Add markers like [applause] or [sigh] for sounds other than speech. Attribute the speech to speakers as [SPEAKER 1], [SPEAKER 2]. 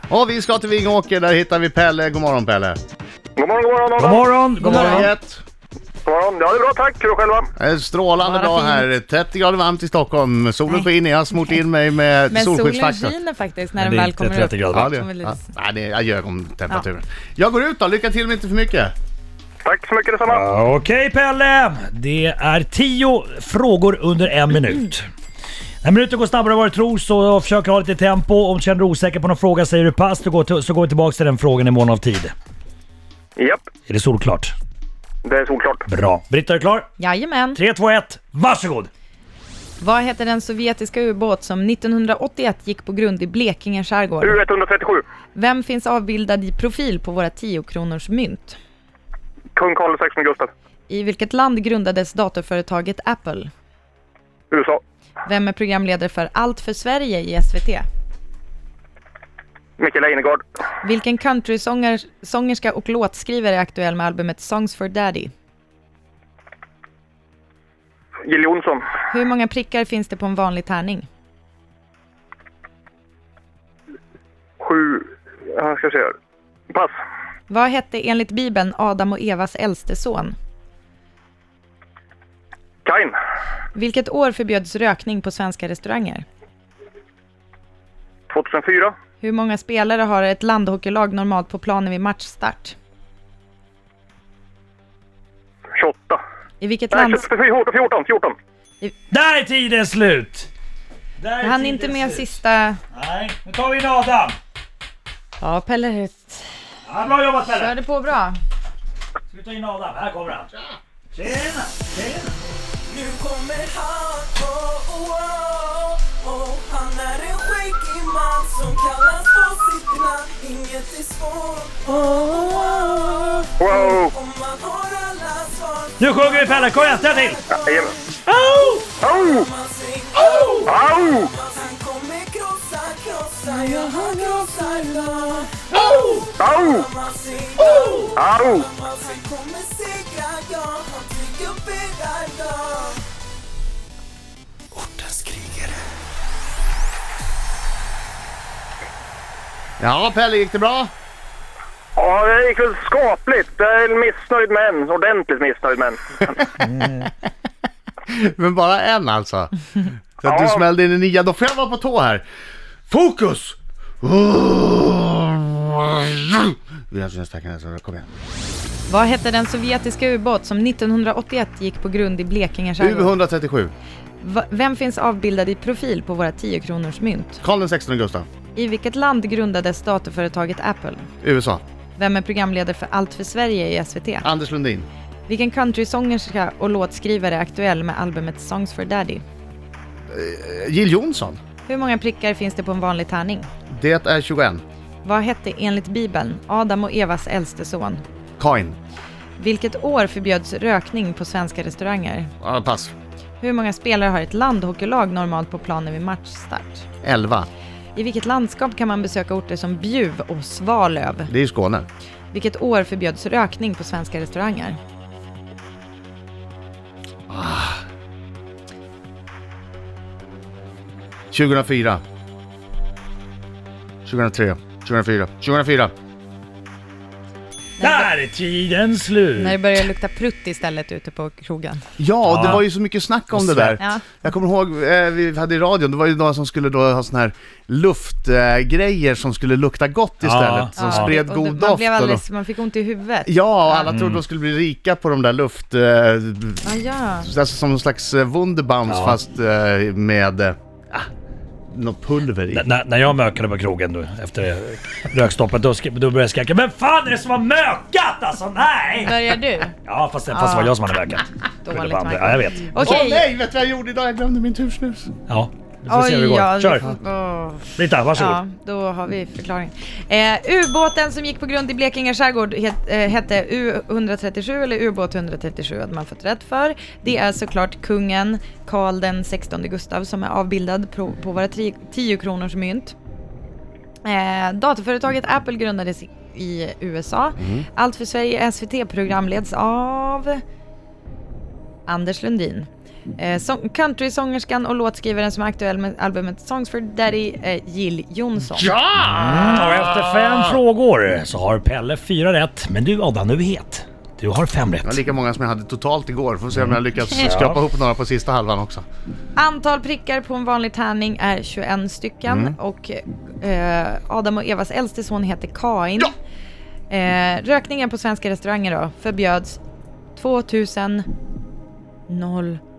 [SPEAKER 1] Ja, vi ska till Vingåker, där hittar vi Pelle. God morgon Pelle.
[SPEAKER 2] God morgon, god morgon, Adam.
[SPEAKER 3] God morgon!
[SPEAKER 1] God morgon Gert.
[SPEAKER 2] God morgon. Ja, det är bra, tack. Hur är det själva?
[SPEAKER 1] Eh, Strålande
[SPEAKER 4] Bara
[SPEAKER 1] bra
[SPEAKER 4] fint.
[SPEAKER 1] här. 30 grader varmt i Stockholm. Solen
[SPEAKER 4] Nej.
[SPEAKER 1] skiner. Jag har smort in mig med
[SPEAKER 4] [laughs] Men solen
[SPEAKER 1] solskyddsfaktor.
[SPEAKER 4] skiner faktiskt när
[SPEAKER 3] Men det
[SPEAKER 4] den
[SPEAKER 3] är
[SPEAKER 4] väl
[SPEAKER 3] inte
[SPEAKER 4] kommer
[SPEAKER 3] 30
[SPEAKER 4] upp.
[SPEAKER 3] grader.
[SPEAKER 1] Ja, det,
[SPEAKER 4] Som en
[SPEAKER 1] ja,
[SPEAKER 4] lis.
[SPEAKER 1] nej, det, jag ljög om temperaturen. Jag går ut då. Lycka till men inte för mycket.
[SPEAKER 2] Tack så mycket detsamma.
[SPEAKER 3] Okej Pelle! Det är tio frågor under en minut. När minuten går snabbare än vad du tror så försök ha lite tempo. Om du känner dig osäker på någon fråga säger du pass så går, till, så går vi tillbaka till den frågan i mån av tid.
[SPEAKER 2] Japp,
[SPEAKER 3] Är det solklart?
[SPEAKER 2] det är solklart.
[SPEAKER 3] Bra. Britta, är du klar?
[SPEAKER 4] Jajamän.
[SPEAKER 3] 3, 2, 1. Varsågod!
[SPEAKER 4] Vad heter den sovjetiska ubåt som 1981 gick på grund i Blekinge skärgård?
[SPEAKER 2] U137,
[SPEAKER 4] Vem finns avbildad i profil på våra 10-kronors mynt?
[SPEAKER 2] kung Karl XVI Gustaf,
[SPEAKER 4] I vilket land grundades datorföretaget Apple?
[SPEAKER 2] USA.
[SPEAKER 4] Vem är programledare för Allt för Sverige i SVT?
[SPEAKER 2] Micke Leijnegard,
[SPEAKER 4] Vilken countrysångerska och låtskrivare är aktuell med albumet Songs for Daddy?
[SPEAKER 2] Jill Johnson,
[SPEAKER 4] Hur många prickar finns det på en vanlig tärning?
[SPEAKER 2] sju... Jag ska se här. Pass.
[SPEAKER 4] Vad hette enligt Bibeln Adam och Evas äldste son?
[SPEAKER 2] Kain,
[SPEAKER 4] Vilket år förbjöds rökning på svenska restauranger?
[SPEAKER 2] 2004,
[SPEAKER 4] Hur många spelare har ett landhockeylag normalt på planen vid matchstart?
[SPEAKER 2] 28.
[SPEAKER 4] I vilket
[SPEAKER 2] Nej,
[SPEAKER 4] land...
[SPEAKER 2] 24, 14, 14.
[SPEAKER 3] Där är tiden slut! Där är
[SPEAKER 4] Jag hann
[SPEAKER 3] tiden
[SPEAKER 4] inte med
[SPEAKER 3] slut.
[SPEAKER 4] sista...
[SPEAKER 3] Nej, nu tar vi in Adam.
[SPEAKER 4] Ja, Pelle
[SPEAKER 3] Ja, bra jobbat Pelle!
[SPEAKER 4] körde på bra.
[SPEAKER 3] Ska vi ta in Adam? Här kommer han. Tjena! Tjena!
[SPEAKER 5] Nu kommer han, oh, oh, oh, oh. Han är en skäggig man som kallas på sitt namn Inget är svårt, oh, oh, oh.
[SPEAKER 2] Wow!
[SPEAKER 5] Om man har alla svar
[SPEAKER 3] Nu sjunger vi Pelle, kom igen, ställ till!
[SPEAKER 2] Jajamän.
[SPEAKER 3] Oh!
[SPEAKER 2] Au!
[SPEAKER 5] man svänger
[SPEAKER 3] Oh!
[SPEAKER 2] Au!
[SPEAKER 5] Han kommer krossa, krossa, ja han krossar land
[SPEAKER 3] Oh!
[SPEAKER 2] Au!
[SPEAKER 5] Man svänger
[SPEAKER 2] Au!
[SPEAKER 5] man svänger kommer segra, ja han tycker upp era lag
[SPEAKER 6] Ortens krigare.
[SPEAKER 1] Ja, Pelle, gick det bra? [laughs]
[SPEAKER 2] Ja, det gick väl skapligt. Jag är missnöjd med en. Ordentligt missnöjd med en.
[SPEAKER 1] Men bara en alltså. Så att du
[SPEAKER 2] Ja.
[SPEAKER 1] smällde in i nia. Då får jag vara på tå här. Fokus! Vi har nästa vecka, så kom igen.
[SPEAKER 4] Vad hette den sovjetiska ubåt som 1981 gick på grund i Blekinge skärgård?
[SPEAKER 1] U137.
[SPEAKER 4] Va- Vem finns avbildad i profil på våra 10-kronors mynt?
[SPEAKER 1] Karl XVI Gustaf.
[SPEAKER 4] I vilket land grundades datorföretaget Apple?
[SPEAKER 1] USA.
[SPEAKER 4] Vem är programledare för Allt för Sverige i SVT?
[SPEAKER 1] Anders Lundin.
[SPEAKER 4] Vilken countrysångerska och låtskrivare är aktuell med albumet Songs for Daddy?
[SPEAKER 1] Eh, Jill Johnson.
[SPEAKER 4] Hur många prickar finns det på en vanlig tärning?
[SPEAKER 1] Det är 21.
[SPEAKER 4] Vad hette enligt Bibeln Adam och Evas äldste son?
[SPEAKER 1] Kain.
[SPEAKER 4] Vilket år förbjöds rökning på svenska restauranger?
[SPEAKER 1] Ah, pass.
[SPEAKER 4] Hur många spelare har ett landhockeylag normalt på planen vid matchstart?
[SPEAKER 1] 11.
[SPEAKER 4] I vilket landskap kan man besöka orter som Bjuv och Svalöv?
[SPEAKER 1] Det är ju Skåne.
[SPEAKER 4] Vilket år förbjöds rökning på svenska restauranger?
[SPEAKER 1] Ah. 2004. 2003. 2004. 2004.
[SPEAKER 3] Där är tiden
[SPEAKER 4] När det
[SPEAKER 3] slut!
[SPEAKER 4] började lukta prutt istället ute på krogen.
[SPEAKER 1] Ja, det
[SPEAKER 3] Ja.
[SPEAKER 1] var ju så mycket snack om
[SPEAKER 3] Och
[SPEAKER 1] det där.
[SPEAKER 3] svett.
[SPEAKER 4] Ja.
[SPEAKER 1] Jag kommer ihåg, eh, vi hade i radion, det var ju några som skulle då ha såna här luftgrejer eh, grejer som skulle lukta gott
[SPEAKER 3] Ja.
[SPEAKER 1] istället, som
[SPEAKER 3] Ja.
[SPEAKER 1] spred
[SPEAKER 4] och
[SPEAKER 1] god
[SPEAKER 4] det-
[SPEAKER 1] doft.
[SPEAKER 4] man, blev
[SPEAKER 1] och då-
[SPEAKER 4] alldeles, man fick ont i huvudet.
[SPEAKER 1] Ja, och alla trodde de skulle bli rika på de där luft... Eh, b-
[SPEAKER 4] Ah, ja.
[SPEAKER 1] alltså som någon slags eh, Wunderbaums
[SPEAKER 3] Ja.
[SPEAKER 1] fast eh, med... Eh, ah, något pulver i.
[SPEAKER 3] N- När, när jag mökade på krogen då, efter eh, rökstoppet, då, sk- då började jag skrika Vem fan är det som har mökat alltså? Nej!
[SPEAKER 4] Börjar du?
[SPEAKER 3] Ja fast, fast det var jag som hade mökat. Skyller
[SPEAKER 4] Dåligt
[SPEAKER 3] på andra.
[SPEAKER 4] Marcus.
[SPEAKER 3] Ja jag vet.
[SPEAKER 1] Åh
[SPEAKER 4] Okej.
[SPEAKER 1] nej, vet du vad jag gjorde idag? Jag glömde min tursnus.
[SPEAKER 3] Ja. Vi får se hur det går.
[SPEAKER 4] ja, vi
[SPEAKER 3] Kör!
[SPEAKER 4] får- åh.
[SPEAKER 3] Britta,
[SPEAKER 4] Ja,
[SPEAKER 3] varsågod.
[SPEAKER 4] då har vi förklaringen. Eh, ubåten som gick på grund i Blekinge skärgård het, eh, hette U137 eller ubåt 137 hade man fått rätt för. Det är såklart kungen Karl den 16 Gustav som är avbildad på, på våra 10 kronors mynt. Eh, datorföretaget Apple grundades i- i USA. Allt för Sverige SVT programleds av Anders Lundin. Eh, sång- Countrysångerskan och låtskrivaren som är aktuell med albumet Songs for Daddy, eh, Jill Johnson.
[SPEAKER 3] Mm, och efter fem frågor så har Pelle fyra rätt. Men du Adam, du är het. Du har fem
[SPEAKER 1] Jag har
[SPEAKER 3] rätt.
[SPEAKER 1] lika många som jag hade totalt igår. Får se
[SPEAKER 4] Mm.
[SPEAKER 1] om jag lyckas skrapa ihop några på sista halvan också.
[SPEAKER 4] Antal prickar på en vanlig tärning är 21 stycken
[SPEAKER 1] Mm.
[SPEAKER 4] och eh, Adam och Evas äldste son heter Kain. Eh, rökningen på svenska restauranger då förbjöds 2005.